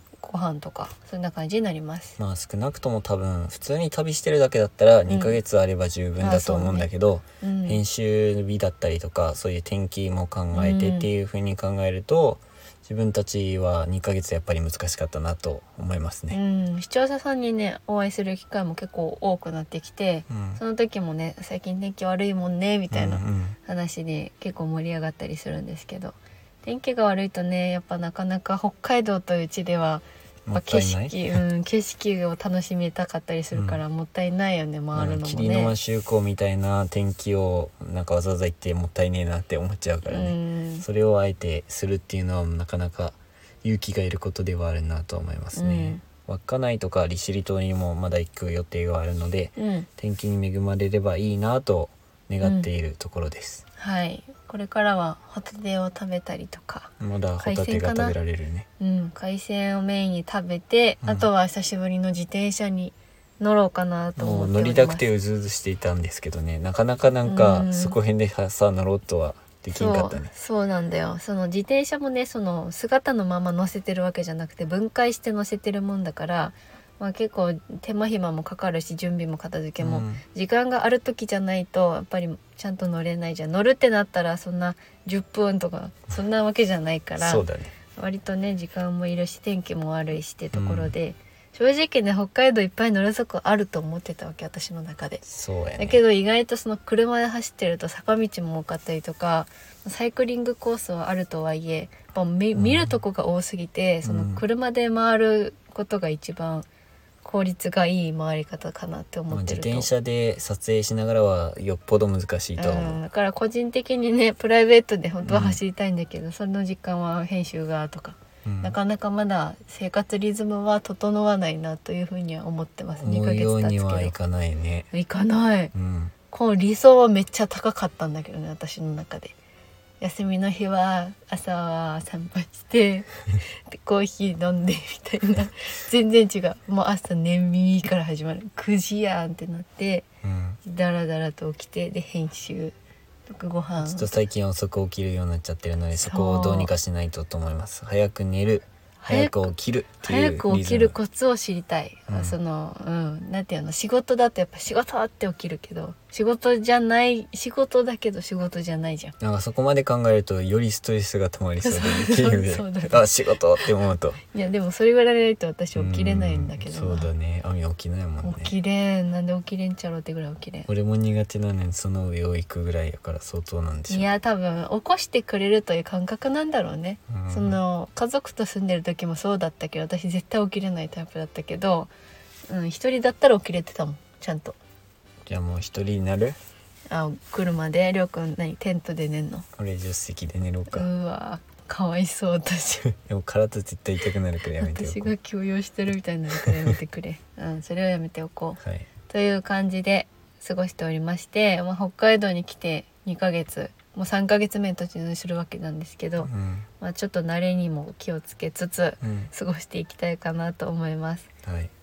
ご飯とかそんな感じになります、まあ少なくとも多分普通に旅してるだけだったら2ヶ月あれば十分だと思うんだけど、うん、編集日だったりとかそういう天気も考えてっていう風に考えると、自分たちは2ヶ月やっぱり難しかったなと思いますね。うん、視聴者さんにねお会いする機会も結構多くなってきてうんその時もね最近天気悪いもんねみたいなうんうん話で結構盛り上がったりするんですけど天気が悪いとねやっぱなかなか北海道という地ではやもっぱった景いない色、うん、景色を楽しみたかったりするからもったいないよね、回るのも霧のね間。周港みたいな天気をなんかわざわざ行ってもったいねえなって思っちゃうからね、うんそれをあえてするっていうのはなかなか勇気がいることではあるなと思いますうんね。稚内とか利尻島にもまだ行く予定があるのでうん天気に恵まれればいいなと願っているところです、はいこれからはホタテを食べたりとかまだホタテが食べられるねうん海鮮をメインに食べて、うんあとは久しぶりの自転車に乗ろうかなと思もうって乗おりりますたくてうずうずしていたんですけどねなかなかなんかうんそこへんでさ乗ろうとはできんかったねそうそうなんだよその自転車もねその姿のまま乗せてるわけじゃなくて分解して乗せてるもんだから、まあ、結構手間暇もかかるし準備も片付けも、うん時間がある時じゃないとやっぱりちゃんと乗れないじゃん乗るってなったらそんな10分とかそんなわけじゃないからそうだね割とね時間もいるし天気も悪いしってところで、正直ね北海道いっぱい乗るとこあると思ってたわけ私の中で。そうやねだけど意外とその車で走ってると坂道も多かったりとかサイクリングコースはあるとはいえやっぱ見うん見るとこが多すぎて、その車で回ることが一番効率がいい回り方かなって思まあって自ると、転車で撮影しながらはよっぽど難しいとはうん、思うだから個人的にねプライベートで本当は走りたいんだけど、その時間は編集がとか、うんなかなかまだ生活リズムは整わないなというふうには思ってます2思ヶう月よう経つにけどはいかないねいかないうんこの理想はめっちゃ高かったんだけどね私の中で休みの日は朝は散歩して でコーヒー飲んでみたいな全然違うもう朝眠いから始まる9時やんってなってうんダラダラと起きてで編集とかご飯ちょっと最近遅く起きるようになっちゃってるのでそそうこをどうにかしないとと思います早く寝る早早くく起きるっていう早リズムく起きるコツを知りたい、うんそのうんなんていうの仕事だとやっぱ仕事って起きるけど仕事じゃない仕事だけど仕事じゃないじゃんなんかそこまで考えるとよりストレスが溜まりそうで そうそうゲームそうだでねあ仕事って思うといやでもそれぐらいないと私起きれないんだけどうなんそうだね雨起きないもんね起きれんなんで起きれんちゃろうってぐらい起きれん俺も苦手なのにその上を行くぐらいやから相当なんでしょいや多分起こしてくれるという感覚なんだろうね、うんその家族と住んでる時もそうだったけど私絶対起きれないタイプだったけど、うん、一人だったら起きれてたもんちゃんとじゃあもう一人になるあ車でりょうくん何テントで寝んの俺助手席で寝ろううか、わかわいそう私でも体絶対痛くなる からやめてお私こうが強要してるみたいになるからやめてくれ、 うん、それはやめておこうはいという感じで過ごしておりまして、まあ、北海道に来て2ヶ月もう3ヶ月目に突入するわけなんですけど、うんまあ、ちょっと慣れにも気をつけつつうん過ごしていきたいかなと思いますはい